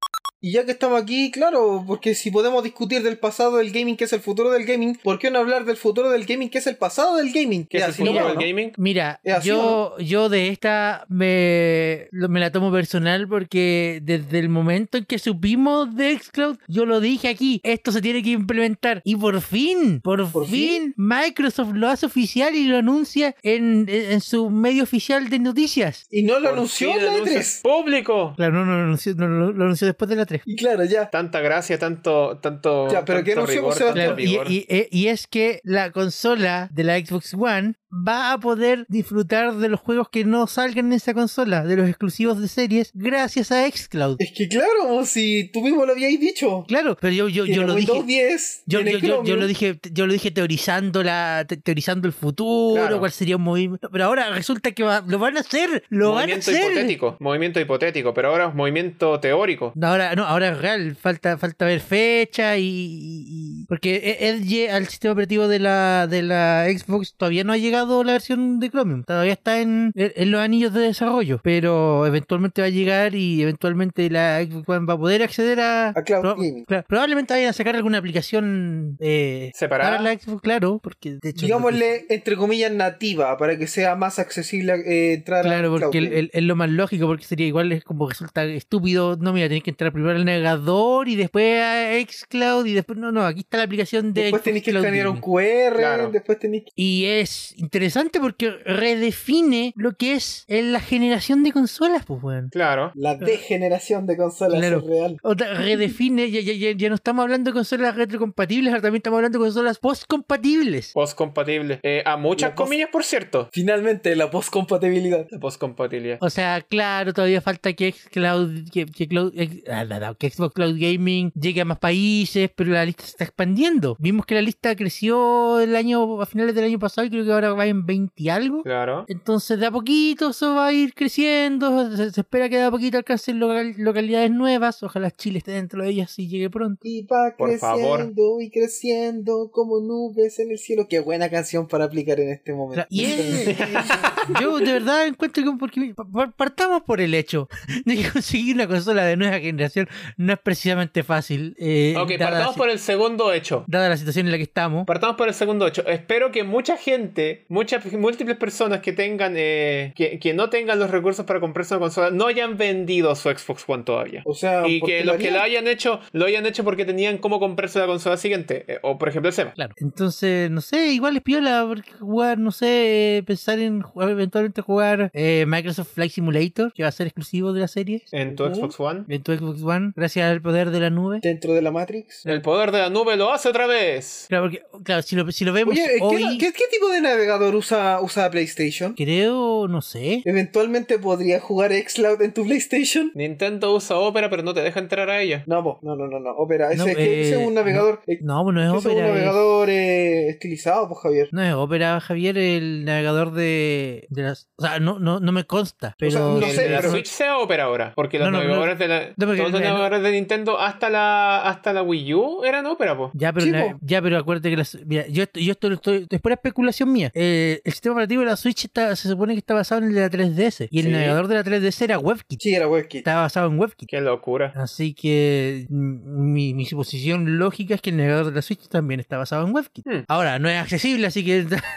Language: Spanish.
Y ya que estamos aquí, claro, porque si podemos discutir del pasado del gaming, que es el futuro del gaming, ¿por qué no hablar del futuro del gaming, que es el pasado del gaming? ¿Qué Ya, es el si no, futuro del bueno. gaming? Mira, ¿Es así yo, yo de esta me, lo- me la tomo personal porque desde el momento en que supimos de Xcloud, yo lo dije aquí, esto se tiene que implementar. Y por fin, por, ¿Por fin, Microsoft lo hace oficial y lo anuncia en, en- en su medio oficial de noticias. Y no lo Por anunció fin en la anuncio E3. ¡Público! Claro, no, no, lo anunció, no, lo, lo anunció después de la 3. Y claro, ya. Tanta gracia, tanto. tanto Ya, pero tanto ¿qué anunció, rigor, Sebastián? tanto Claro, y, vigor. y- e- y es que la consola de la Xbox One va a poder disfrutar de los juegos que no salgan en esa consola, de los exclusivos de series, gracias a Xcloud. Es que claro, si tú mismo lo habíais dicho. Claro, pero yo, yo, yo Tiene lo Windows dije. 10, Yo, tiene yo- yo- yo Chromium. lo dije, yo lo dije teorizando la, te- teorizando el futuro, Claro. cuál sería un movimiento. Pero ahora resulta que va- lo van a hacer, lo van a movimiento hacer. hipotético, movimiento hipotético, pero ahora es movimiento teórico. No, Ahora, no, ahora es real, falta, falta ver fecha y, y- y- porque e- Edge al sistema operativo de la, de la Xbox todavía no ha llegado la versión de Chromium, todavía está en, en los anillos de desarrollo, pero eventualmente va a llegar y eventualmente la Xbox One va a poder acceder a, A cloud proba- gaming. claro, probablemente vayan a sacar alguna aplicación eh, Separada. para la Xbox, claro, porque de hecho Digámosle, entre comillas, nativa, para que sea más accesible eh, entrar a Claro, cloud porque el- gaming. el- es lo más lógico, porque sería igual, es como resulta estúpido. No, mira, tenés que entrar primero al navegador y después a Xcloud y después. No, no, aquí está la aplicación de. Después tenéis que Xcloud escanear un Gaming. QR, Claro. después tenéis que... Y es interesante porque redefine lo que es eh, la generación de consolas, pues, weón. Claro. La degeneración de consolas Claro. es real. Otra, redefine, ya, ya, ya, ya no estamos hablando de consolas retrocompatibles, ahora también estamos hablando de consolas postcompatibles. Postcompatible. Eh, a muchas La post- comillas, por cierto. Finalmente, la postcompatibilidad. La postcompatibilidad. O sea, claro, todavía falta que Xcloud, que, que Cloud- ex- ah, no, no, que Xbox Cloud Gaming llegue a más países, pero la lista se está expandiendo. Vimos que la lista creció el año a finales del año pasado y creo que ahora va en 20 y algo. Claro. Entonces, de a poquito eso va a ir creciendo. Se, se espera que de a poquito alcancen local- localidades nuevas. Ojalá Chile esté dentro de ellas y llegue pronto. Y va Por creciendo favor. y creciendo como nubes en el cielo. Qué buena canción para aplicar en este momento. Claro, y es- Yo de verdad encuentro que porque partamos por el hecho de que conseguir una consola de nueva generación no es precisamente fácil. eh, Ok, dada la partamos por el segundo hecho. dada la situación en la que estamos. Partamos por el segundo 8. Espero que mucha gente, muchas múltiples personas que tengan, eh, que, que no tengan los recursos para comprarse una consola, no hayan vendido su Xbox One todavía. O sea, Y ¿por qué que lo los que lo harían? hayan hecho, lo hayan hecho porque tenían cómo comprarse la consola siguiente. Eh, o por ejemplo el Seba. Claro. Entonces, no sé, igual es piola porque jugar, no sé, eh, pensar en jugar, eventualmente jugar eh, Microsoft Flight Simulator, que va a ser exclusivo de la serie, En tu Ujú. Xbox One. en tu Xbox One, gracias al poder de la nube. dentro de la Matrix. El poder de la nube lo hace otra vez. Claro, porque, claro, si lo, si lo vemos Oye, ¿qué- hoy, ¿qué, qué tipo de navegador usa, usa PlayStation? creo, no sé. ¿Eventualmente podría jugar Xcloud en tu PlayStation? Nintendo usa Opera, pero no te deja entrar a ella. No, po, no, no, no, no. Opera. Ese, No, es que ese eh, es un navegador. eh, No, bueno, no es ese es un Opera. es- navegador eh, estilizado, pues Javier. No es Opera, Javier, el navegador de, de las... O sea, no, no, no me consta, pero... No que sé, la pero- Switch sea Opera ahora. Porque los No, no, navegadores de la. no, porque todos los no- navegadores de Nintendo hasta la. hasta la Wii U eran Opera, po. Ya, pero, Sí, la- po. ya, pero acuérdate que las, mira, yo, esto- yo esto lo estoy. Es pura especulación mía. Eh, el sistema operativo de la Switch está, se supone que está basado en el de la 3DS. Y el Sí. navegador de la 3DS era WebKit. Sí, era WebKit. Estaba basado en WebKit. Qué locura. Así que mm, mi, mi suposición lógica es que el navegador de la Switch también está basado en WebKit. Hmm. Ahora, no es accesible, así que.